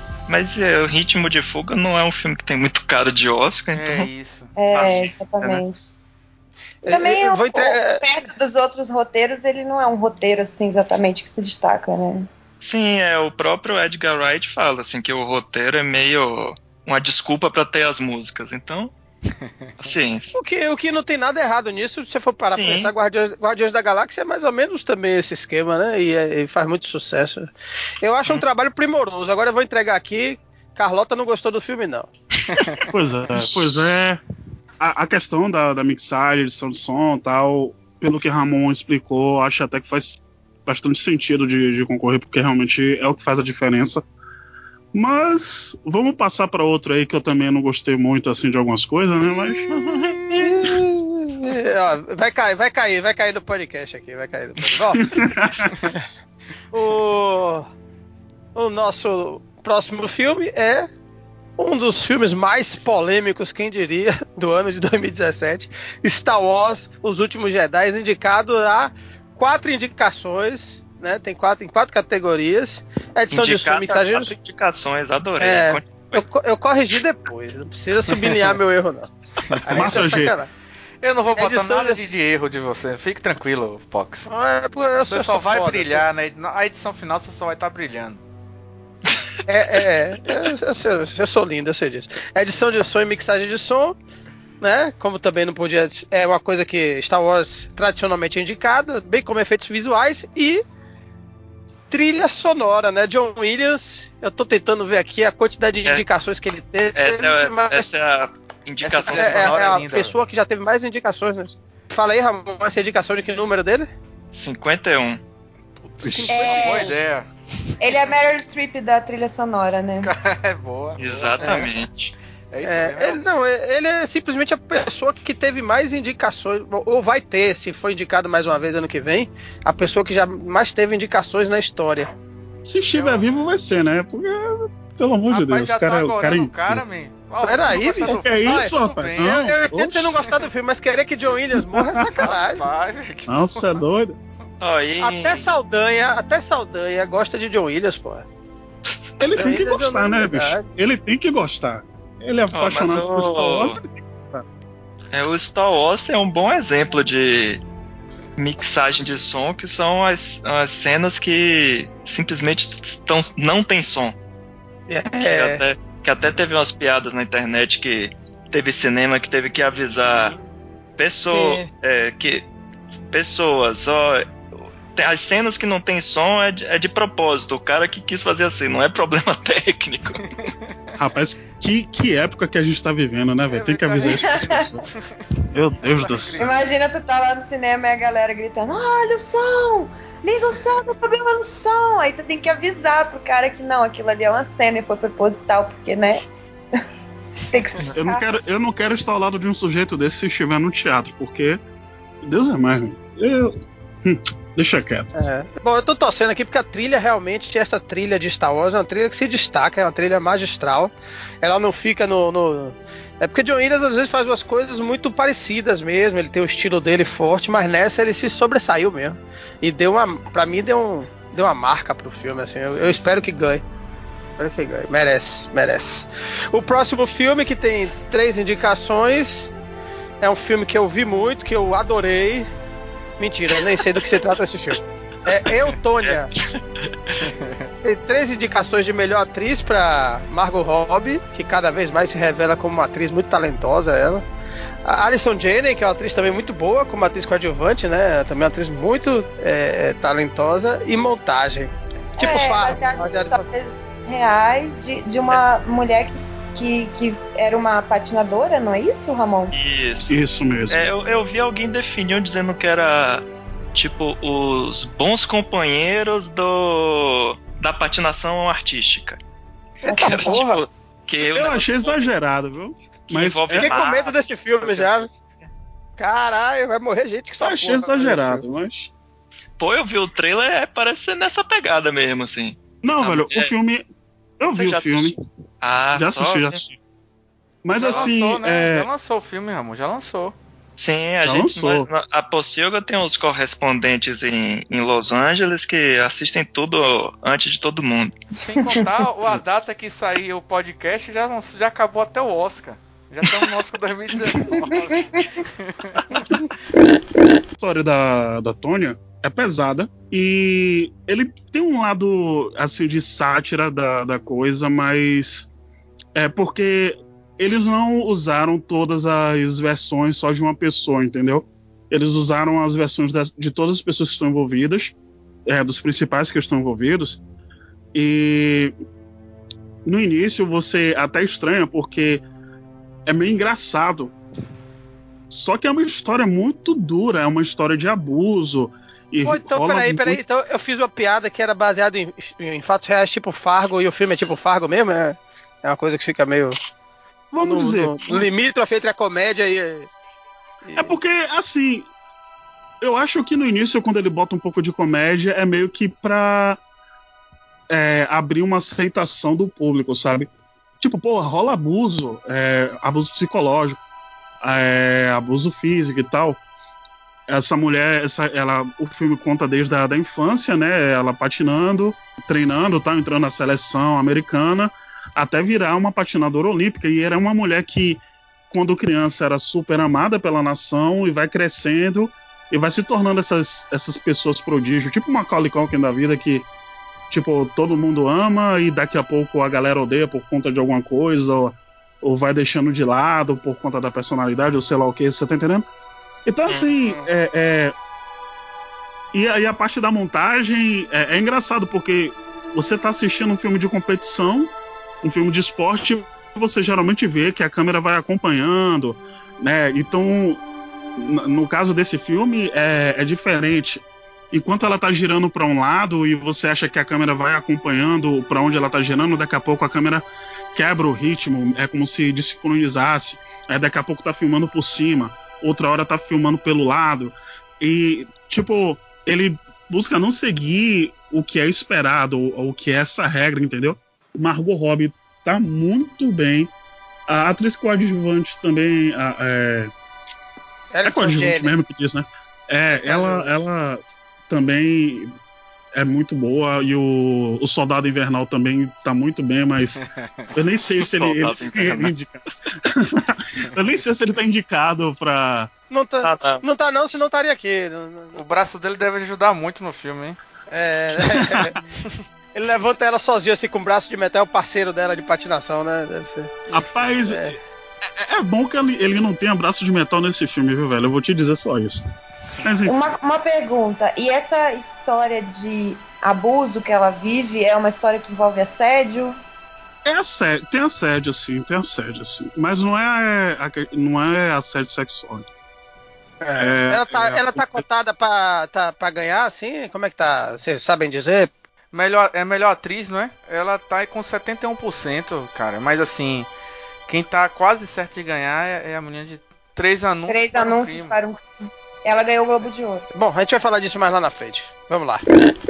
Mas é, o Ritmo de Fuga não é um filme que tem muito cara de Oscar, é então. É isso. É, exatamente. Né? Também, eu, vou entre... perto dos outros roteiros, ele não é um roteiro assim exatamente que se destaca, né? Sim, é o próprio Edgar Wright fala assim que o roteiro é meio uma desculpa para ter as músicas. Então, Sim. o, que, o que não tem nada errado nisso, se você for parar Sim. pra pensar, Guardiões, Guardiões da Galáxia é mais ou menos também esse esquema, né? E, é, e faz muito sucesso. Eu acho hum. um trabalho primoroso. Agora eu vou entregar aqui. Carlota não gostou do filme, não. pois é, pois é. A, a questão da, da mixagem, edição de som e tal, pelo que Ramon explicou, acho até que faz bastante sentido de, de concorrer, porque realmente é o que faz a diferença. Mas vamos passar para outro aí que eu também não gostei muito assim de algumas coisas, né? Mas vai cair, vai cair, vai cair no podcast aqui, vai cair no podcast. o o nosso próximo filme é um dos filmes mais polêmicos, quem diria, do ano de 2017, Star Wars: Os Últimos Jedi, indicado a quatro indicações, né? Tem quatro em quatro categorias. Edição Indicata, de som, mixageiros. indicações, adorei. É, eu, eu corrigi depois, não precisa sublinhar meu erro não. Massa é eu não vou botar edição nada de... de... erro de você. Fique tranquilo, Pox. Ah, é, você só vai foda, brilhar, assim. né? A edição final você só vai estar tá brilhando. É, é, é eu, eu, eu, sou lindo, eu sei disso. Edição de som e mixagem de som né? Como também não podia. É uma coisa que Star Wars tradicionalmente é indicada, bem como efeitos visuais e trilha sonora, né? John Williams, eu tô tentando ver aqui a quantidade de é. indicações que ele teve. Essa é, mas... essa é a indicação essa é, sonora. É, é a linda, pessoa que já teve mais indicações, né? Fala aí, Ramon, essa indicação de que número dele? 51. Putz, é... Boa ideia. Ele é Meryl Streep da trilha sonora, né? é boa. Exatamente. É. É isso é, ele, não, ele é simplesmente a pessoa que teve mais indicações, ou vai ter, se for indicado mais uma vez ano que vem, a pessoa que já mais teve indicações na história. Se estiver Eu... vivo, vai ser, né? Porque, pelo amor rapaz, de Deus, já cara, tá é o cara. cara man. Oh, Peraí, O que é isso, rapaz? Não, eu, entendo você não gostar do filme, mas querer que John Williams morra é sacanagem. Nossa, é doido. E... Até Saldanha, até Saldanha gosta de John Williams, pô. Ele John tem que Williams gostar, né, bicho? Ele tem que gostar. Ele é apaixonado oh, por Star Wars. É, o Star Wars é um bom exemplo de mixagem de som, que são as, as cenas que simplesmente estão, não tem som. É. Que, até, que até teve umas piadas na internet que teve cinema que teve que avisar pessoa, é, que pessoas, ó, as cenas que não tem som é de, é de propósito. O cara que quis fazer assim, não é problema técnico. Rapaz, que, que época que a gente tá vivendo, né, velho? Tem que avisar isso pras pessoas. Meu Deus do céu. Imagina tu tá lá no cinema e a galera gritando: olha o som! Liga o som, tem problema no som. Aí você tem que avisar pro cara que não, aquilo ali é uma cena e foi proposital, porque, né? tem que eu não quero Eu não quero estar ao lado de um sujeito desse se estiver no teatro, porque. Deus é mais, velho. Eu. Hum. Deixa quieto. É. Bom, eu tô torcendo aqui porque a trilha realmente, essa trilha de Star Wars é uma trilha que se destaca, é uma trilha magistral. Ela não fica no. no... É porque John Williams às vezes faz umas coisas muito parecidas mesmo, ele tem o estilo dele forte, mas nessa ele se sobressaiu mesmo. E deu uma. Pra mim, deu, um, deu uma marca pro filme, assim. Eu, eu espero que ganhe. Espero que ganhe. Merece, merece. O próximo filme, que tem três indicações, é um filme que eu vi muito, que eu adorei. Mentira, eu nem sei do que se trata esse filme. É Eutônia. Tem três indicações de melhor atriz para Margot Robbie, que cada vez mais se revela como uma atriz muito talentosa, ela. A Alison Janney, que é uma atriz também muito boa, como atriz coadjuvante, né? Também uma atriz muito é, talentosa. E montagem. Tipo é, Fargo. Reais de, de uma mulher que que, que era uma patinadora, não é isso, Ramon? Isso. Isso mesmo. É, eu, eu vi alguém definindo dizendo que era tipo os bons companheiros do da patinação artística. É, que era, tipo, que eu, eu achei exagerado, viu? Mas fiquei com medo desse filme já. Caralho, vai morrer gente que só Eu achei exagerado, mas Pô, eu vi o trailer, é, parece ser nessa pegada mesmo, assim. Não, velho, o filme eu vi o filme. Ah, já assisti, já assisti. Mas já assim. Lançou, né? é... Já lançou o filme, Ramon, já lançou. Sim, a Já gente. A Pocilga tem os correspondentes em, em Los Angeles que assistem tudo antes de todo mundo. Sem contar a data que saiu o podcast já, já acabou até o Oscar. Já estamos no Oscar 2019. a história da, da Tônia é pesada e ele tem um lado assim de sátira da, da coisa, mas é porque eles não usaram todas as versões só de uma pessoa, entendeu? Eles usaram as versões das, de todas as pessoas que estão envolvidas, é, dos principais que estão envolvidos. E no início você até estranha porque é meio engraçado. Só que é uma história muito dura, é uma história de abuso. E Pô, então, peraí, peraí. Muito... Então eu fiz uma piada que era baseada em, em, fatos reais, tipo Fargo, e o filme é tipo Fargo mesmo? É, é uma coisa que fica meio. Vamos no, dizer. No limítrofe entre a comédia e, e. É porque, assim. Eu acho que no início, quando ele bota um pouco de comédia, é meio que pra é, abrir uma aceitação do público, sabe? Tipo, pô, rola abuso, é, abuso psicológico, é, abuso físico e tal. Essa mulher, essa, ela, o filme conta desde a da infância, né? Ela patinando, treinando, tá, entrando na seleção americana até virar uma patinadora olímpica. E era uma mulher que, quando criança, era super amada pela nação e vai crescendo e vai se tornando essas, essas pessoas prodígio, tipo uma Macaulay Culkin da vida que tipo todo mundo ama e daqui a pouco a galera odeia por conta de alguma coisa ou, ou vai deixando de lado por conta da personalidade ou sei lá o que, você tá entendendo? Então assim, uhum. é, é... E aí a parte da montagem é, é engraçado porque você tá assistindo um filme de competição um filme de esporte, você geralmente vê que a câmera vai acompanhando, né? Então, no caso desse filme, é, é diferente. Enquanto ela tá girando para um lado e você acha que a câmera vai acompanhando para onde ela tá girando, daqui a pouco a câmera quebra o ritmo, é como se desincronizasse. Aí daqui a pouco tá filmando por cima, outra hora tá filmando pelo lado. E, tipo, ele busca não seguir o que é esperado, ou o que é essa regra, entendeu? Margot Robbie tá muito bem. A atriz coadjuvante também. A, é, é coadjuvante mesmo que diz, né? É, é ela, ela também é muito boa e o, o Soldado Invernal também tá muito bem, mas eu nem sei se ele, ele, se eu nem sei se ele tá indicado pra. Não tá, ah, tá. não tá não, se não estaria aqui. O braço dele deve ajudar muito no filme, hein? É. é. Ele levanta ela sozinho, assim, com o braço de metal, é o parceiro dela de patinação, né? Deve ser. Rapaz, é, é, é bom que ele, ele não tenha braço de metal nesse filme, viu, velho? Eu vou te dizer só isso. Mas, uma, uma pergunta, e essa história de abuso que ela vive é uma história que envolve assédio? É assédio, tem assédio, sim, tem assédio, assim. Mas não é, não é assédio sexual. É, ela tá, é, ela tá contada pra, tá, pra ganhar, assim? Como é que tá? Vocês sabem dizer? Melhor, é melhor atriz, não é? Ela tá com 71%, cara. Mas assim, quem tá quase certo de ganhar é, é a menina de três anúncios. Três para anúncios um para um Ela ganhou o Globo de Ouro. Bom, a gente vai falar disso mais lá na frente. Vamos lá.